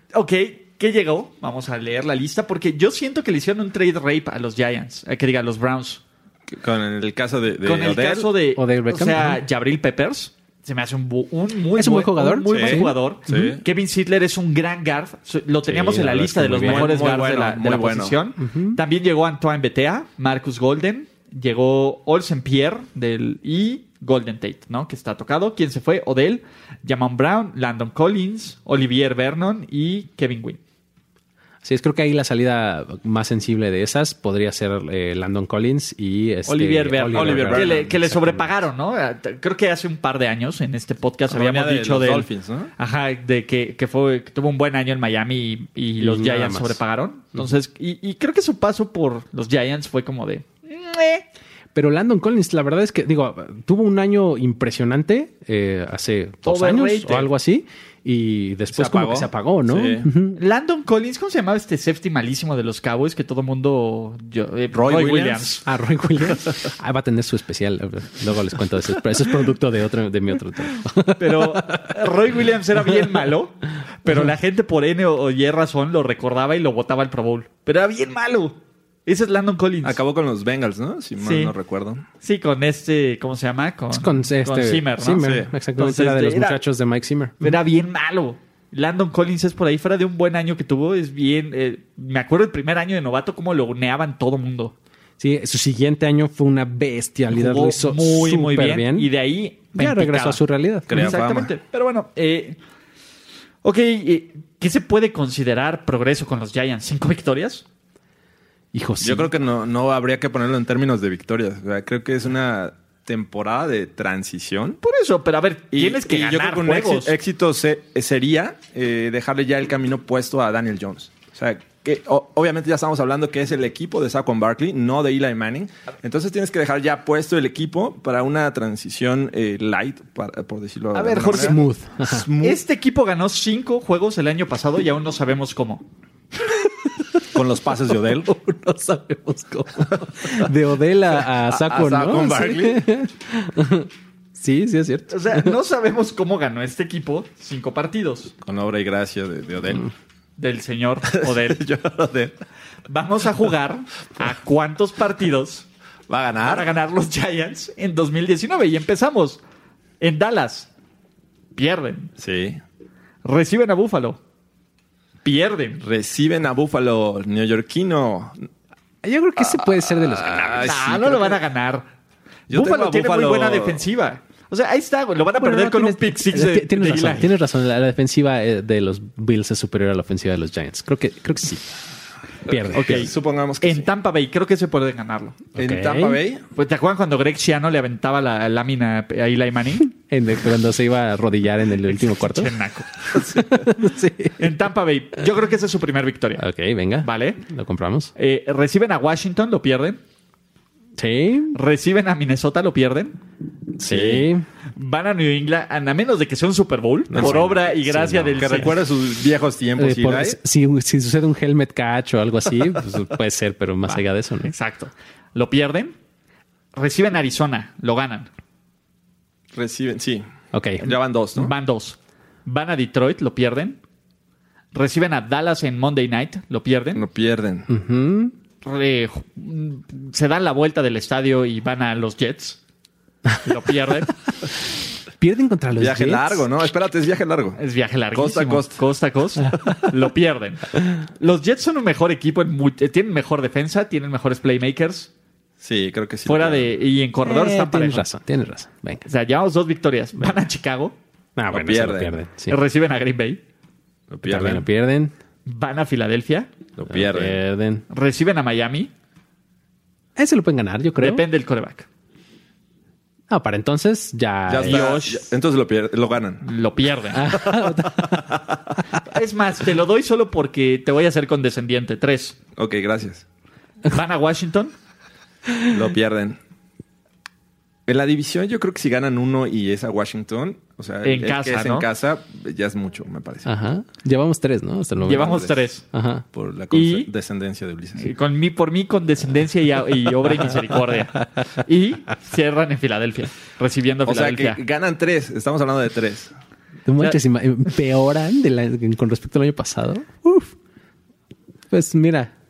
ok, ¿qué llegó? Vamos a leer la lista porque yo siento que le hicieron un trade rape a los Giants, eh, que diga, a los Browns. Con el caso de, de Con el Odell. caso de, Odell o Beckham, sea, ajá. Jabril Peppers. Se me hace un, bu- un muy ¿Es un buen jugador? muy Sí. buen jugador. Sí. Ujú. Kevin Sittler es un gran guard. So- Lo teníamos Sí, en la la verdad lista es que de los muy bien. mejores Muy guards de la, bueno, de la muy bueno. posición. También llegó Antoine Betea, Marcus Golden, llegó Olsen Pierre del, y Golden Tate, ¿no? Que está tocado. ¿Quién se fue? Odell, Jamon Brown, Landon Collins, Olivier Vernon y Kevin Wynn. Sí, es, creo que ahí la salida más sensible de esas podría ser eh, Landon Collins y este, Olivier Vernon. Olivier que le, Vernon, que le sobrepagaron, ¿no? Eh, t- Creo que hace un par de años en este podcast Hablaba habíamos de dicho los de Dolphins, ¿no? Ajá, de que, que fue que tuvo un buen año en Miami y, y los nada Giants más. sobrepagaron. Entonces, y, y creo que su paso por los Giants fue como de... "Meh". Pero Landon Collins, la verdad es que, digo, tuvo un año impresionante eh, hace dos años Overrated. o algo así. Y después como que se apagó, ¿no? Sí. Ujú. Landon Collins, ¿cómo se llamaba este safety malísimo de los Cowboys que todo mundo... yo- eh, Roy Williams. Ah, Roy Williams. Ah, va a tener su especial. Luego les cuento eso. Pero eso es producto de otro, de mi otro trabajo. Pero Roy Williams era bien malo, pero la gente por N o Y razón lo recordaba y lo votaba al Pro Bowl. Pero era bien malo. Ese es Landon Collins. Acabó con los Bengals, ¿no? Si mal Sí. no recuerdo. Sí, con este, ¿cómo se llama? Con, Con, este, Zimmer, ¿no? Sí. exactamente. Entonces, era de los era- muchachos de Mike Zimmer. Era bien malo. Landon Collins es por ahí, fuera de un buen año que tuvo, es bien... eh, me acuerdo el primer año de novato cómo lo uneaban todo mundo. Sí, su siguiente año fue una bestialidad. Jugó Lo hizo muy, muy bien, súper bien. Y de ahí... ya en regresó picada. a su realidad. Crea Exactamente. Pero bueno, eh, ok, eh, ¿qué se puede considerar progreso con los Giants? ¿Cinco victorias? Hijo, sí. Yo creo que no, no habría que ponerlo en términos de victorias. O sea, creo que es una temporada de transición. Por eso, pero a ver, tienes que y ganar yo creo que un juegos. éxito, éxito se- sería eh, dejarle ya el camino puesto a Daniel Jones. O sea, que o- obviamente ya estamos hablando que es el equipo de Saquon Barkley, no de Eli Manning. Entonces tienes que dejar ya puesto el equipo para una transición eh, light, para- por decirlo A ver, alguna Jorge. manera. Smooth. Smooth, Este equipo ganó cinco juegos el año pasado y aún no sabemos cómo. con los pases de Odell. no sabemos cómo. De Odela a Saco, a Saquon ¿no? Barkley. Sí. sí, sí, es cierto. O sea, no sabemos cómo ganó este equipo cinco partidos Con obra y gracia de, de Odell. del señor Odell. Yo, Odell. Vamos a jugar a cuántos partidos Va a ganar. para ganar los Giants en 2019 y empezamos en Dallas. Pierden. Sí. Reciben a Buffalo. Pierden. Reciben a Buffalo, neoyorquino. Yo creo que ese puede ser de los Ah, no, sí, no creo lo que- van a ganar. Yo tengo Buffalo a tiene Buffalo- muy buena defensiva. O sea, ahí está, güey. Lo van a Bueno, perder no, con tienes- un pick six eh, de, ti- Tienes de razón, Eli. tienes razón. La, la defensiva eh, de los Bills es superior a la ofensiva de los Giants. Creo que, creo que sí. Pierde. Ok. Sí, Supongamos que En sí. Tampa Bay, creo que se pueden ganarlo. Ok. en Tampa Bay. Pues, ¿Te acuerdan cuando Greg Schiano le aventaba la lámina a Eli Manning? En el- cuando se iba a arrodillar en el último cuarto. Che naco. sí. En Tampa Bay, yo creo que esa es su primer victoria. Ok, venga. Vale. Lo compramos. Eh, reciben a Washington, lo pierden. Sí. Reciben a Minnesota, lo pierden. Sí. Eh, Van a New England, a menos de que sea un Super Bowl, por obra y gracia del Que recuerda sus viejos tiempos. Eh, ¿sí, por- Dai? si, si sucede un helmet catch o algo así, pues, puede ser, pero más allá de eso, ¿no? Exacto. Lo pierden. Reciben a Arizona, lo ganan. Reciben, sí. Ok. Mm. Ya van dos, ¿no? Van dos. Van a Detroit, lo pierden. Reciben a Dallas en Monday Night, lo pierden. No pierden. Mm. Ujú. Re- mm, se dan la vuelta del estadio y van a los Jets. Lo pierden. Pierden contra los Viaje Jets. largo, ¿no? Espérate, es viaje largo. es viaje larguísimo. Costa a costa. Costa a costa. Lo pierden. Los Jets son un mejor equipo. en mu- eh, tienen mejor defensa, tienen mejores playmakers. Sí, creo que sí. fuera de... Y en corredor Eh, están tienes parejos. razón, tienes razón. Venga. O sea, llevamos dos victorias. Van a Chicago, Ah, Lo bueno, se lo pierden. pierden. sí. reciben a Green Bay, Lo También pierden. lo pierden. van a Filadelfia, Lo Lo pierden. pierden. reciben a Miami. Ese lo pueden ganar, yo creo. Depende del coreback. Ah, para entonces ya. Ya está. Dios. Ya- Entonces lo pierden, lo ganan. Lo pierden. es más, te lo doy solo porque te voy a hacer condescendiente. Tres. Ok, gracias. Van a Washington. Lo pierden. En la división yo creo que si ganan uno y es a Washington, o sea, En el que casa, es ¿no? en casa ya es mucho, me parece. Ajá. Llevamos tres, ¿no? Hasta el momento. Llevamos tres. Ajá. Por la Ah. Y- conse- descendencia de Ulises. Sí, Con mí, por mí, condescendencia y, a- y obra y misericordia. Y cierran en Filadelfia, recibiendo a O sea Filadelfia. que ganan tres, estamos hablando de tres. No manches, ima- empeoran de la- con respecto al año pasado. Uf. Pues mira.